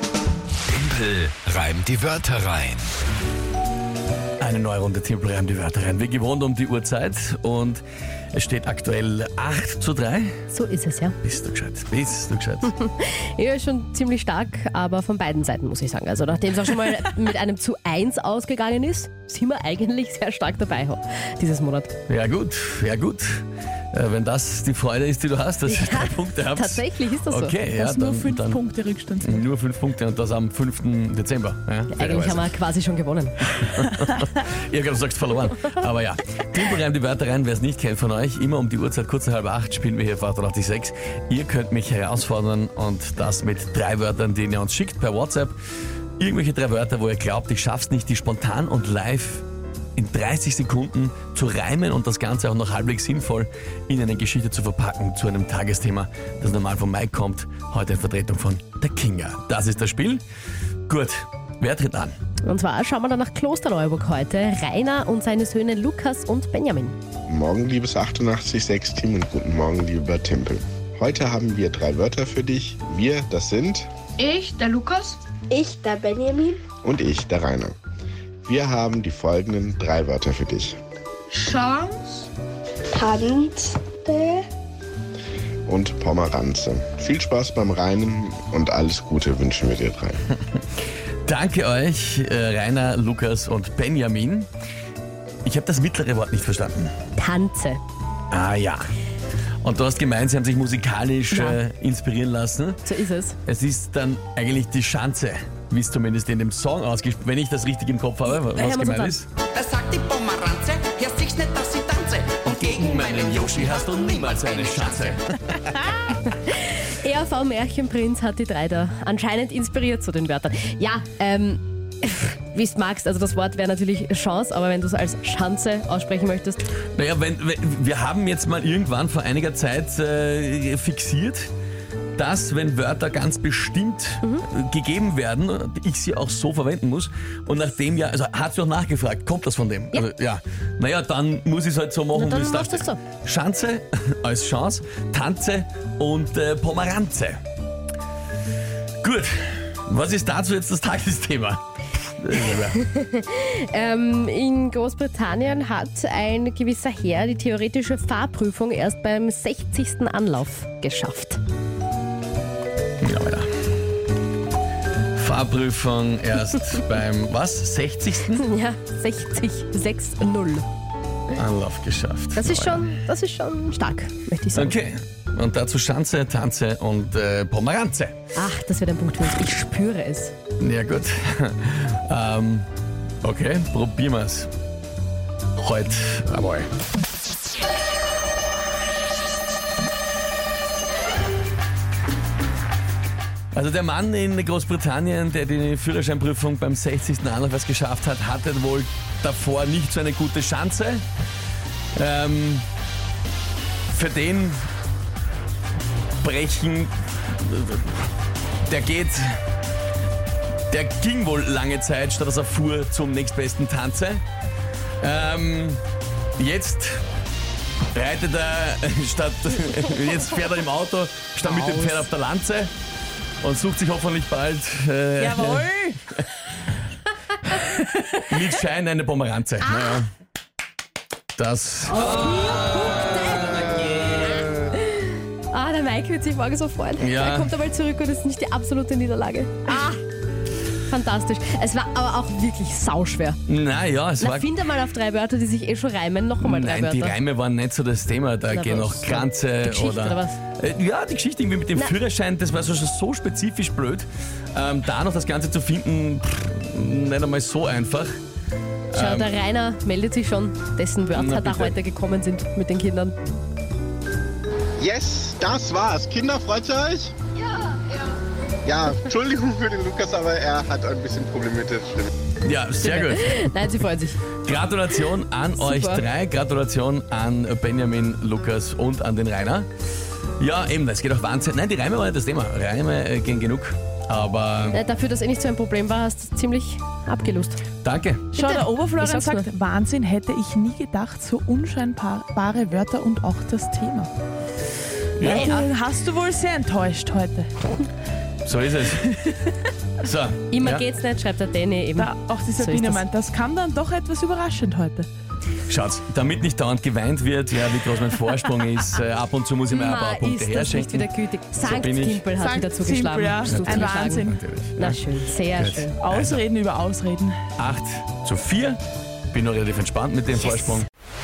Tempel reimt die Wörter rein. Eine neue Runde Tempel reimt die Wörter rein. Wir gehen rund um die Uhrzeit und es steht aktuell 8 zu 3. So ist es ja. Bist du gescheit? Bist du gescheit? Ja, schon ziemlich stark, aber von beiden Seiten muss ich sagen. Also nachdem es auch schon mal mit einem zu 1 ausgegangen ist, sind wir eigentlich sehr stark dabei ho- dieses Monat. ja gut, ja gut. Äh, wenn das die Freude ist, die du hast, dass ich Ja, drei Punkte habe. Tatsächlich ist das so. Okay, ja, Das nur dann, fünf dann Punkte Rückstand. nur fünf Punkte und das am 5. Dezember. Ja, Eigentlich haben wir quasi schon gewonnen. Ihr habt gesagt verloren. Aber ja, Timpel reimt die Wörter rein. Wer es nicht kennt von euch, immer um die Uhrzeit, kurz nach halb acht, spielen wir hier auf 886. Ihr könnt mich herausfordern und das mit drei Wörtern, die ihr uns schickt per WhatsApp. Irgendwelche drei Wörter, wo ihr glaubt, ich schaff's nicht, die spontan und live in 30 Sekunden zu reimen und das Ganze auch noch halbwegs sinnvoll in eine Geschichte zu verpacken zu einem Tagesthema, das normal von Mike kommt, heute in Vertretung von der Kinga. Das ist das Spiel. Gut, wer tritt an? Und zwar schauen wir dann nach Klosterneuburg heute. Rainer und seine Söhne Lukas und Benjamin. Morgen, liebes 886-Team und guten Morgen, lieber Tempel. Heute haben wir drei Wörter für dich. Wir, das sind Ich, der Lukas. Ich, der Benjamin, und ich, der Rainer. Wir haben die folgenden drei Wörter für dich. Chance. tanzte Und Pomeranze. Viel Spaß beim Reinen und alles Gute wünschen wir dir drei. Danke euch, äh, Rainer, Lukas und Benjamin. Ich habe das mittlere Wort nicht verstanden. Tanze. Ah ja. Und du hast gemeint, sie haben sich musikalisch Ja. äh, inspirieren lassen. So ist es. Es ist dann eigentlich die Schanze, wie es zumindest in dem Song ausgesprochen wenn ich das richtig im Kopf habe, hören was wir's gemeint uns ist. Da sagt die Pomeranze, hörst dich nicht, dass ich tanze. Und gegen meinen Yoshi hast du niemals eine Chance. ERV Märchenprinz hat die drei da anscheinend inspiriert zu den Wörtern. Ja, ähm, wie es magst, also das Wort wäre natürlich Chance, aber wenn du es als Schanze aussprechen möchtest, Naja, wenn, wenn, wir haben jetzt mal irgendwann vor einiger Zeit äh, fixiert, dass wenn Wörter ganz bestimmt Mhm. äh, gegeben werden, ich sie auch so verwenden muss. Und nachdem ja, also hat sie auch nachgefragt, kommt das von dem? Ja. Also, ja. Naja, dann muss ich es halt so machen, Na, dann wie es da machst du's steht. Schanze als Chance, Tanze und äh, Pomeranze. Gut, was ist dazu jetzt das Tagesthema? Ähm, in Großbritannien hat ein gewisser Herr die theoretische Fahrprüfung erst beim 60. Anlauf geschafft. Ja, weiter. Fahrprüfung erst beim, was, 60. Ja, 60, 6, 0. Anlauf geschafft. Das ist schon, das ist schon stark, möchte ich sagen. Okay. Und dazu Schanze, Tanze und äh, Pomeranze. Ach, das wird ein Punkt für uns. Ich spüre es. Ja, gut. ähm, okay, probieren wir's. Heute einmal. Also der Mann in Großbritannien, der die Führerscheinprüfung beim 60. Anlauf erst geschafft hat, hatte wohl davor nicht so eine gute Chance. Ähm, für den brechen, der geht der ging wohl lange Zeit, statt dass er fuhr zum nächstbesten Tanze. Ähm, jetzt reitet er statt, jetzt fährt er im Auto, statt mit dem Pferd auf der Lanze und sucht sich hoffentlich bald äh, Jawohl! mit Schein eine Pomeranze. Naja, das Ah, der Mike wird sich morgen so freuen. Ja. Er kommt einmal zurück und ist nicht die absolute Niederlage. Ah, fantastisch. Es war aber auch wirklich sauschwer. naja, es Na, war finde mal auf drei Wörter, die sich eh schon reimen. Noch einmal drei Nein, Wörter. die Reime waren nicht so das Thema. Da Na, gehen was? noch Kranze Die Geschichte oder. oder Äh, Ja, die Geschichte irgendwie mit dem Na. Führerschein, das war so, so spezifisch blöd. Ähm, da noch das Ganze zu finden, pff, nicht einmal so einfach. Schau, der Rainer meldet sich schon, dessen Na, Wörter da bitte. heute gekommen sind mit den Kindern. Yes, das war's. Kinder, freut ihr euch? Ja, ja. Ja, Entschuldigung für den Lukas, aber er hat ein bisschen Probleme mit der Stimme. Ja, sehr gut. Nein, sie freuen sich. Gratulation an euch drei. Gratulation an Benjamin, Lukas und an den Rainer. Ja, eben, das geht auch Wahnsinn. Nein, die Reime waren nicht das Thema. Reime äh, gehen genug. Aber Na, Dafür, dass ihr nicht so ein Problem war, hast du ziemlich abgelust. danke. Schau, der Ich Oberflorian sag's sagt, Wahnsinn hätte ich nie gedacht, so unscheinbare Wörter und auch das Thema. Ja. Dann Äh, hast du wohl sehr enttäuscht heute. So ist es. So. Immer ja. geht's nicht, schreibt der Danny eben. Da, auch die So ist Sabine das. meint, das kam dann doch etwas überraschend heute. Schaut's, damit nicht dauernd geweint wird, ja, wie groß mein Vorsprung ist, äh, ab und zu muss ich mir ein paar Ma, Punkte ist das nicht herschenken. wieder gütig. Sankt bin ich. Kimpel hat wieder Sankt zugeschlagen. Simpel, ja. Ein zugeschlagen. Wahnsinn. Natürlich. Na schön, sehr Gut. schön. Ausreden über Ausreden. 8 zu 4. Bin noch relativ entspannt mit dem Vorsprung.